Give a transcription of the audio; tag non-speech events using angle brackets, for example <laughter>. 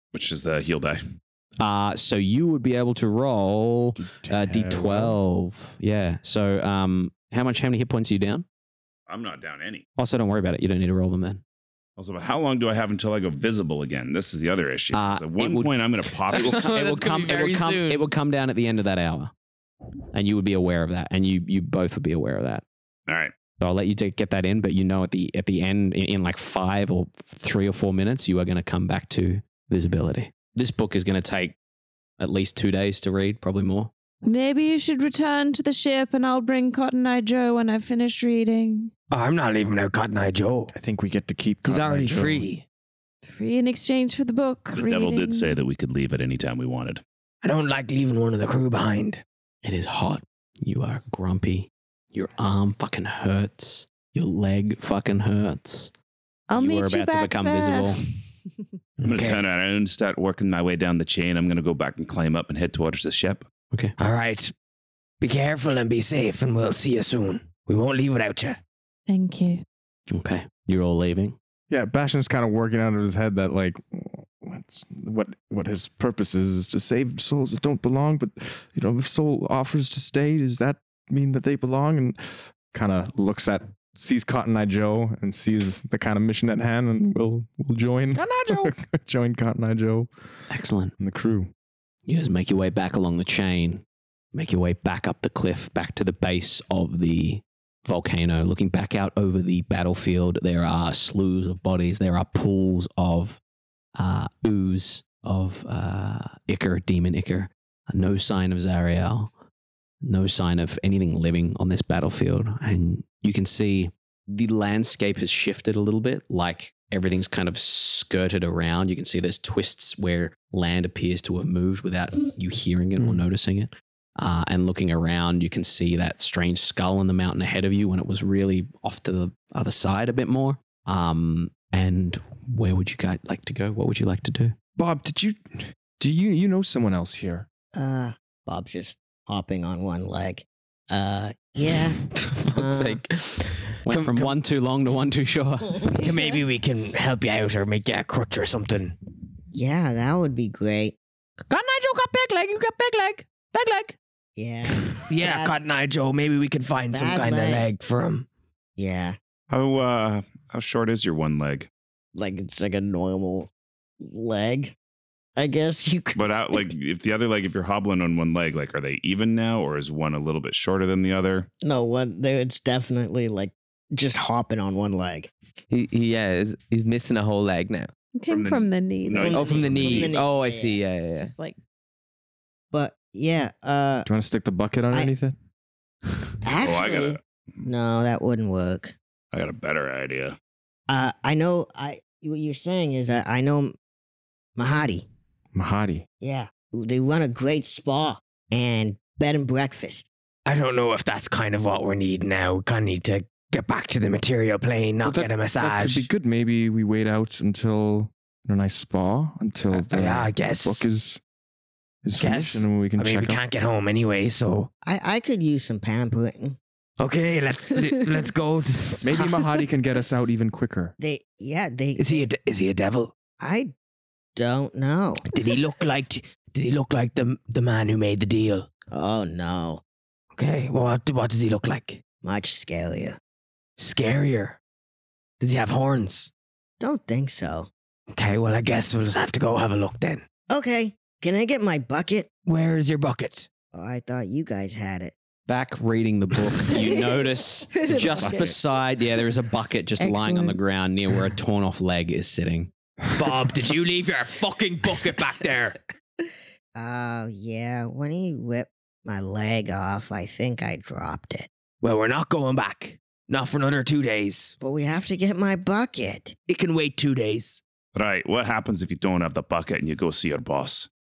which is the heal die. Uh, so you would be able to roll uh, d12. Yeah. So um, how much? How many hit points are you down? I'm not down any. Also, don't worry about it. You don't need to roll them then. Also, but how long do I have until I go visible again? This is the other issue. 'Cause Uh, it at one would- point, I'm going to pop. <laughs> It will come- It will That's gonna come. It be will very come. soon. It will come down at the end of that hour, and you would be aware of that, and you you both would be aware of that. All right. So I'll let you take, get that in, but you know at the at the end in, in like five or three or four minutes, you are going to come back to visibility. This book is going to take at least two days to read, probably more. Maybe you should return to the ship and I'll bring Cotton Eye Joe when I finish reading. I'm not leaving out Cotton Eye Joe. I think we get to keep. He's Cotton Eye already Joe. free. Free in exchange for the book. The devil reading. did say that we could leave at any time we wanted. I don't like leaving one of the crew behind. It is hot. You are grumpy. Your arm fucking hurts. Your leg fucking hurts. I'll you meet are you about to back become there. <laughs> visible. I'm going to Okay. turn around and start working my way down the chain. I'm going to go back and climb up and head towards the ship. Okay. All right. Be careful and be safe, and we'll see you soon. We won't leave without you. Thank you. Okay. You're all leaving. Yeah, Bastion's kind of working out of his head that like, what's- what what his purpose is is to save souls that don't belong. But you know, if soul offers to stay, does that mean that they belong? And kind of looks at sees Cotton Eye Joe and sees the kind of mission at hand, and will will join Cotton Eye Joe. <laughs> join Cotton Eye Joe Excellent. and the crew. You just make your way back along the chain, make your way back up the cliff, back to the base of the volcano. Looking back out over the battlefield, there are slews of bodies, there are pools of uh, ooze of uh, Icar, Demon Icar. No sign of Zariel. No sign of anything living on this battlefield. And you can see the landscape has shifted a little bit, like everything's kind of skirted around. You can see there's twists where land appears to have moved without you hearing it or Mm. noticing it. Uh, and looking around, you can see that strange skull in the mountain ahead of you when it was really off to the other side a bit more. Um, and where would you guys like to go? What would you like to do? Bob, did you do you you know someone else here? <laughs> Uh, Bob's just hopping on one leg. Uh, <laughs> yeah. Fuck's Uh, sake. Went Come- from come- one too long to one too <laughs> short. Yeah, Maybe we can help you out or make you a crutch or something. Yeah, that would be great. Got Nigel got big leg. You got big leg. Big leg. <laughs> Yeah. Yeah, Bad- got Nigel. Maybe we can find some bad kind of leg. leg for him. Yeah. How uh how short is your one leg? Like it's like a normal leg, I guess you could. But out like if the other leg, if you're hobbling on one leg, like are they even now, or is one a little bit shorter than the other? no one. There, it's definitely like just hopping on one leg. He, he yeah, is, he's missing a whole leg now. Came From the- from the knee. No, From oh, from the from knee. the knee. Oh, I Yeah, see. Yeah, yeah. yeah. Just like But yeah. Uh, Do you want to stick the bucket <laughs> underneath it? actually, oh, I got a no, that wouldn't work. I got a better idea. Uh, I know. I what you're saying is that I know Mahadi. Mahadi. Yeah, they run a great spa and bed and breakfast. I don't know if that's kind of what we need now. We kind of need to get back to the material plane, not Well, that- get a That massage. could be good. Maybe we wait out until a nice spa until Uh, the yeah, I guess. book is is Guess. finished and we can I mean, check we out. can't get home anyway, so I, I could use some pampering. okay, let's le- let's go. to <laughs> this- Maybe Mahadi can get us <laughs> out even quicker. <laughs> They yeah they Is he a de- is he a devil? I don't know. Did he look like Did he look like the the man who made the deal? Oh no, Okay, well, what what does he look like? much scarier. Scarier. Does he have horns? Don't think so. Okay, well, I guess we'll just have to go have a look then. Okay, can I get my bucket? Where is your bucket? Oh, I thought you guys had it. Back reading the book, <laughs> you notice There's a just bucket. beside, yeah, there is a bucket just lying on the Excellent. ground near where a torn off leg is sitting. <laughs> Bob, did you leave your fucking bucket back <laughs> there? Oh yeah, when he ripped my leg off, I think I dropped it. Well, we're not going back. Not for another two days. But we have to get my bucket. It can wait two days. Right, what happens if you don't have the bucket and you go see your boss?